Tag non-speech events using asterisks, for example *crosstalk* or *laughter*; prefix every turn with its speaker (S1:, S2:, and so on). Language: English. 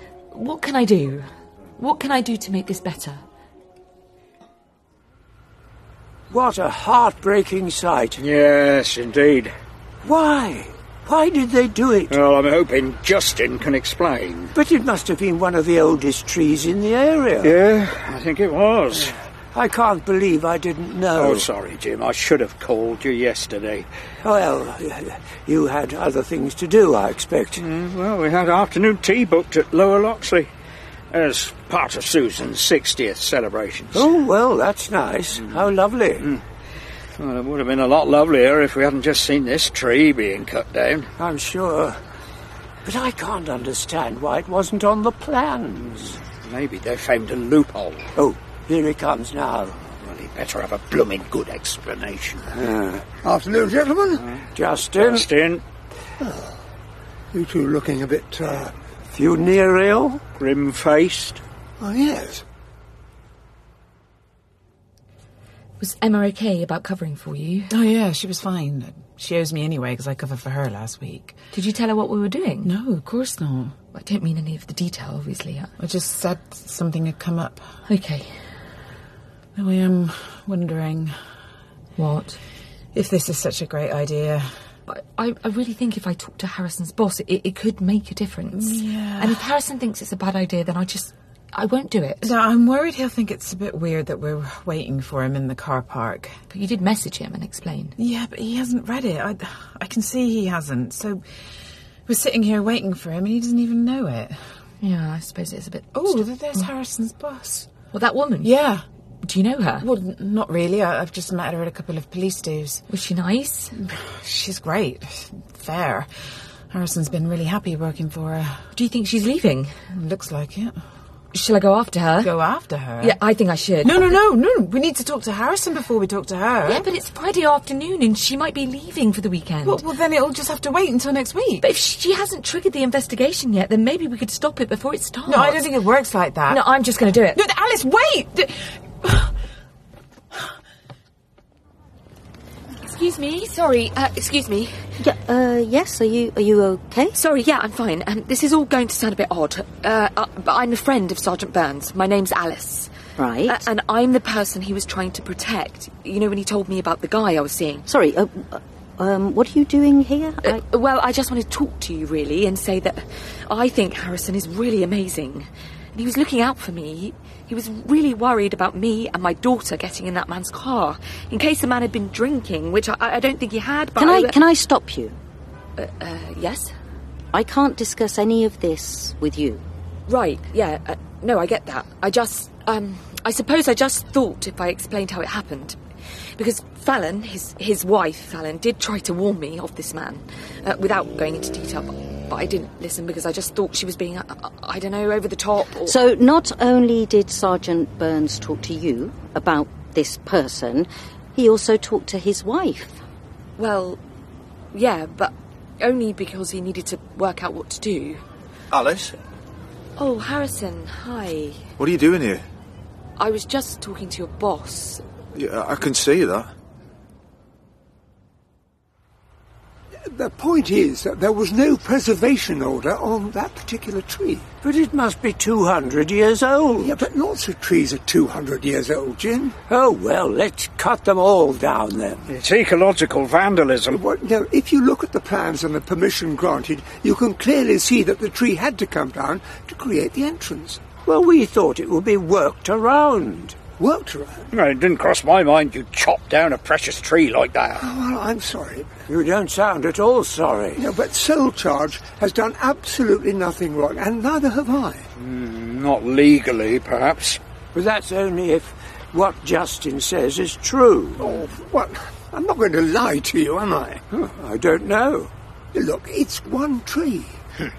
S1: What can I do? What can I do to make this better?
S2: What a heartbreaking sight.
S3: Yes, indeed.
S2: Why? Why did they do it?
S3: Well, I'm hoping Justin can explain.
S2: But it must have been one of the oldest trees in the area.
S3: Yeah, I think it was.
S2: I can't believe I didn't know.
S3: Oh, sorry, Jim. I should have called you yesterday.
S2: Well, you had other things to do, I expect.
S3: Mm, Well, we had afternoon tea booked at Lower Loxley as part of Susan's 60th celebrations.
S2: Oh, well, that's nice.
S4: Mm.
S2: How lovely.
S3: Well, it would have been a lot lovelier if we hadn't just seen this tree being cut down.
S2: I'm sure. But I can't understand why it wasn't on the plans.
S3: Maybe they found a loophole.
S2: Oh, here he comes now.
S3: Well, he'd better have a blooming good explanation. Afternoon, gentlemen.
S2: Justin,
S3: Justin,
S4: You two looking a bit, uh,
S2: funereal?
S3: grim-faced.
S4: oh yes.
S1: Was Emma okay about covering for you?
S5: Oh, yeah, she was fine. She owes me anyway because I covered for her last week.
S1: Did you tell her what we were doing?
S5: No, of course not.
S1: I don't mean any of the detail, obviously. I-
S5: I just said something had come up.
S1: Okay.
S5: Now I am wondering
S1: What?
S5: if this is such a great idea.
S1: I, I I really think if I talk to Harrison's boss, it, it could make a difference.
S5: Yeah.
S1: And if Harrison thinks it's a bad idea, then I just I won't do it.
S5: Now, I'm worried he'll think it's a bit weird that we're waiting for him in the car park.
S1: But you did message him and explain.
S5: Yeah, but he hasn't read it. I, I can see he hasn't. So we're sitting here waiting for him and he doesn't even know it.
S1: Yeah, I suppose it's a bit.
S5: Oh, there's Harrison's boss.
S1: well, that woman.
S5: Yeah.
S1: Do you know her?
S5: Well, n- not really. I, I've just met her at a couple of police dues.
S1: Was she nice?
S5: She's great. Fair. Harrison's been really happy working for her.
S1: Do you think she's leaving?
S5: Looks like *laughs* it.
S1: Shall I go after her?
S5: Go after her.
S1: Yeah, I think I should.
S5: No, no, no, no. We need to talk to Harrison before we talk to her.
S1: Yeah, but it's Friday afternoon and she might be leaving for the weekend.
S5: Well, well, then it'll just have to wait until next week.
S1: but if she hasn't triggered the investigation yet, then maybe we could stop it before it starts.
S5: no, I don't think it works like that.
S1: No, I'm just going to do it.
S5: No, Alice, wait! D-
S1: Excuse me. Sorry. Uh, excuse me.
S6: Yeah, uh, yes, are you, are you okay?
S1: Sorry. Yeah, I'm fine. Um, this is all going to sound a bit odd, uh, uh, but I'm a friend of Sergeant Burns. My name's Alice.
S6: Right.
S1: Uh, and I'm the person he was trying to protect. You know, when he told me about the guy I was seeing.
S6: Sorry, uh, uh, um, what are you doing here? I,
S1: Uh, well, I just want to talk to you, really, and say that I think Harrison is really amazing. And he was looking out for me. He, he was really worried about me and my daughter getting in that man's car, in case the man had been drinking, which I, I don't think he had, but.
S6: can I, can I stop you?
S1: Yes?
S6: I can't discuss any of this with you.
S1: Right, yeah. Uh, no, I get that. I just. Um, I suppose I just thought if I explained how it happened. Because Fallon, his, his wife, Fallon, did try to warn me of this man uh, without going into detail, but, but I didn't listen because I just thought she was being, uh, uh, I don't know, over the top or.
S6: So, not only did Sergeant Burns talk to you about this person, he also talked to his wife.
S1: Well, yeah, but only because he needed to work out what to do.
S7: Alice,
S1: Oh, Harrison, hi.
S7: what are you doing here?
S1: I was just talking to your boss.
S7: Yeah, I I can see that.
S4: The point is that there was no preservation order on that particular tree.
S2: But it must be 200 years old.
S4: Yeah, but lots of trees are 200 years old, Jim.
S2: Oh, well, let's cut them all down then.
S3: It's ecological vandalism.
S4: What, now, if you look at the plans and the permission granted, you can clearly see that the tree had to come down to create the entrance.
S2: Well, we thought it would be worked around.
S4: Worked around.
S3: Well, it didn't cross my mind you chopped down a precious tree like that.
S2: Oh,
S4: Well, I'm sorry.
S2: You don't sound at all sorry.
S4: No, but Soul Charge has done absolutely nothing wrong, and neither have I.
S3: Not legally, perhaps.
S2: But that's only if what Justin says is true.
S4: Oh, well, I'm not going to lie to you, am I?
S2: I don't know.
S4: Look, it's one tree.